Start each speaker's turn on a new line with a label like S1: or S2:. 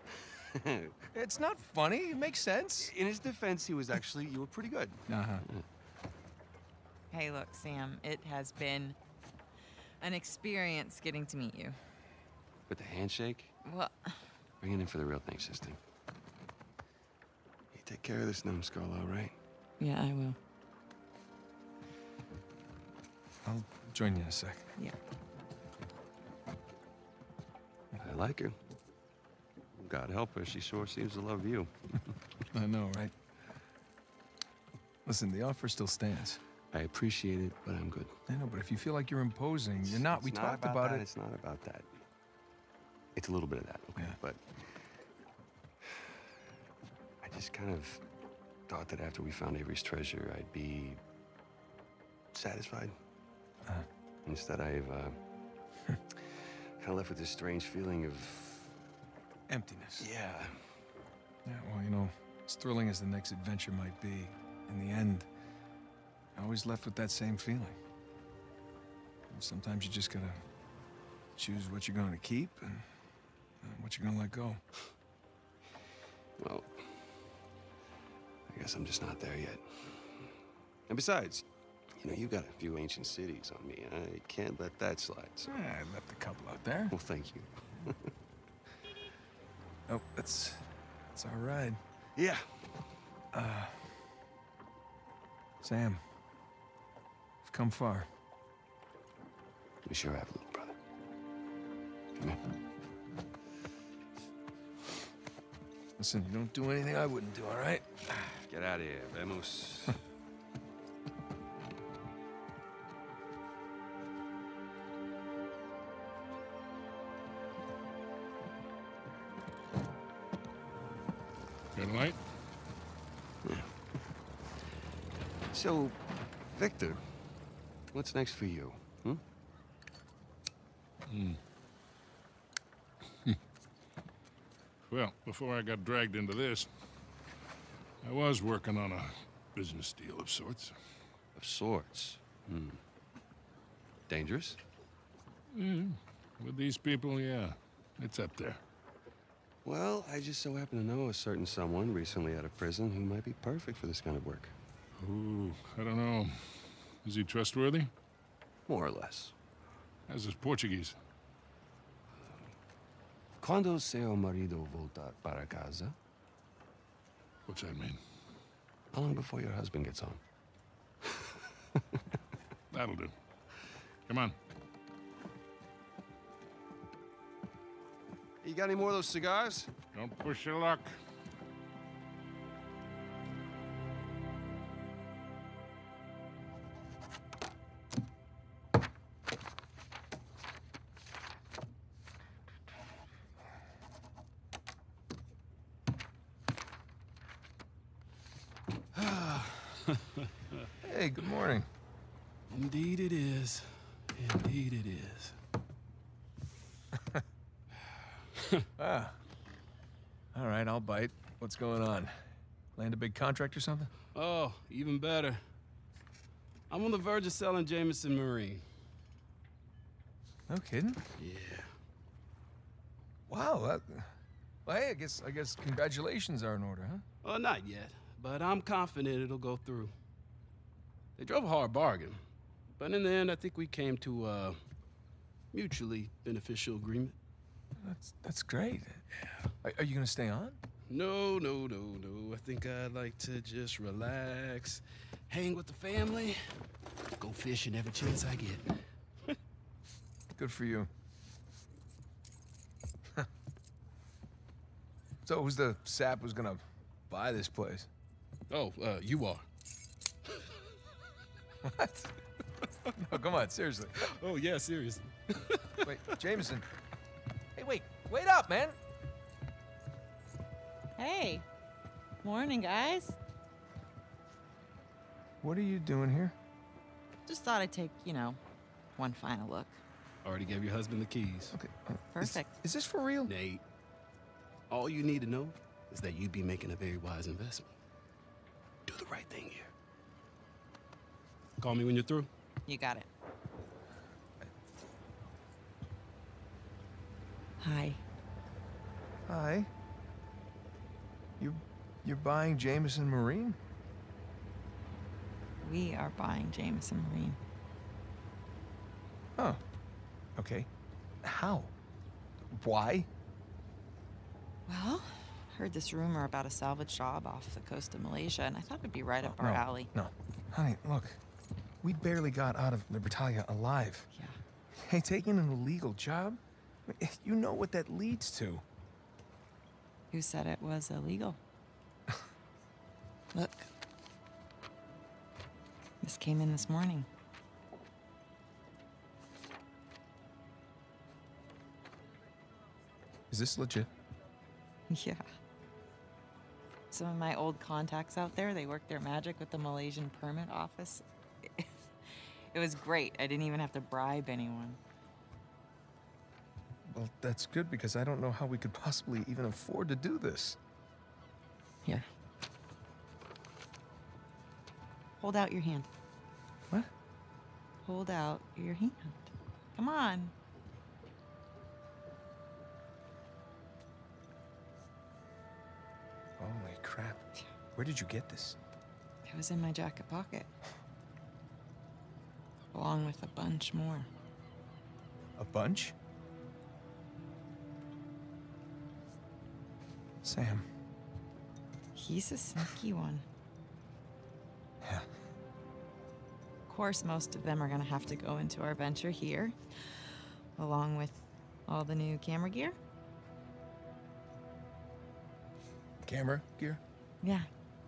S1: Her.
S2: It's not funny. It makes sense.
S1: In his defense, he was actually, you were pretty good.
S2: Uh-huh.
S3: Hey, look, Sam, it has been an experience getting to meet you.
S1: With the handshake,
S3: Well,
S1: bring it in for the real thing, sister. You take care of this numbskull, all right?
S3: yeah, I will.
S2: I'll join you in a sec.
S3: Yeah.
S1: I like her. God help her, she sure seems to love you.
S2: I know, right? Listen, the offer still stands.
S1: I appreciate it, but I'm good.
S2: I know, but if you feel like you're imposing, you're not. we
S1: It's
S2: talked
S1: about,
S2: about it.
S1: It's not about that. It's a little bit of that, okay?
S2: Yeah.
S1: But I just kind of thought that after we found Avery's treasure, I'd be satisfied.
S2: Uh-huh.
S1: Instead, I've uh, kind of left with this strange feeling of
S2: Emptiness.
S1: yeah.
S2: Yeah, well, you know, as thrilling as the next adventure might be, in the end, I always left with that same feeling. And sometimes you just gotta choose what you're gonna keep and, what you're gonna let go.
S1: Well, I guess I'm just not there yet. And besides, you know, you've got a few ancient cities on me. I can't let that slide. So,
S2: Yeah, I left a couple out there.
S1: well, thank you.
S2: Oh, that's that's all right.
S1: Yeah.
S2: Uh, Sam, we've come far.
S1: We sure have, little brother. Come here.
S2: Listen, you don't do anything I wouldn't do, all right?
S1: Get out of here, vamos. so, Victor, what's next for you? Hmm? Hmm.
S4: Well, before I got dragged into this, I was working on a business deal of sorts.
S1: Of sorts. Hmm. Dangerous? Hmm.
S4: With these people, yeah, it's up there.
S1: Well, I just so happen to know a certain someone recently out of prison who might be perfect for this kind of work.
S4: Ooh, I don't know. Is he trustworthy?
S1: More or less.
S4: How's his Portuguese?
S1: Quando seu marido voltar para casa?
S4: What's that mean?
S1: How long before your husband gets home?
S4: That'll do. Come on.
S1: You got any more of those cigars?
S4: Don't push your luck.
S2: What's going on? Land a big contract or something?
S5: Oh, even better. I'm on the verge of selling Jameson Marine.
S2: No kidding.
S5: Yeah.
S2: Wow. That, well, hey, I guess I guess congratulations are in order, huh?
S5: Well, not yet, but I'm confident it'll go through. They drove a hard bargain, but in the end, I think we came to a mutually beneficial agreement.
S2: That's that's great. Are, are you gonna stay on?
S5: No, no, no, no. I think I'd like to just relax, hang with the family, go fishing every chance I get.
S2: Good for you. so who's the sap who's gonna buy this place?
S5: Oh, uh, you are.
S2: What? no, come on, seriously.
S5: Oh, yeah, seriously.
S2: Wait, Jameson. Hey, wait, wait up, man.
S3: Hey. Morning, guys.
S2: What are you doing here?
S3: Just thought I'd take, you know, one final look.
S5: Already gave your husband the keys.
S2: Okay. uh, is-
S3: Perfect.
S2: Is, this for real?
S5: Nate, all you need to know is that you'd be making a very wise investment. Do the right thing here. Call me when you're through.
S3: You got it. Hi.
S2: Hi. You, you're buying Jameson Marine?
S3: We are buying Jameson Marine.
S2: Huh. Okay. How? Why?
S3: Well, heard this rumor about a salvage job off the coast of Malaysia, and I thought it'd be right up oh, our
S2: no,
S3: alley.
S2: No. Honey, look. We barely got out of Libertalia alive.
S3: Yeah.
S2: Hey, taking an illegal job? You know what that leads to.
S3: Who said it was illegal? Look. This came in this morning.
S2: Is this legit?
S3: Yeah. Some of my old contacts out there, they work their magic with the Malaysian permit office. It was great. I didn't even have to bribe anyone.
S2: Well, that's good because I don't know how we could possibly even afford to do this.
S3: Here. Hold out your hand.
S2: What?
S3: Hold out your hand. Come on.
S2: Holy crap. Where did you get this?
S3: It was in my jacket pocket. Along with a bunch more.
S2: A bunch? Sam.
S3: He's a sneaky one. Course, most of them are going to have to go into our venture here, along with all the new camera gear.
S2: Camera gear?
S3: Yeah.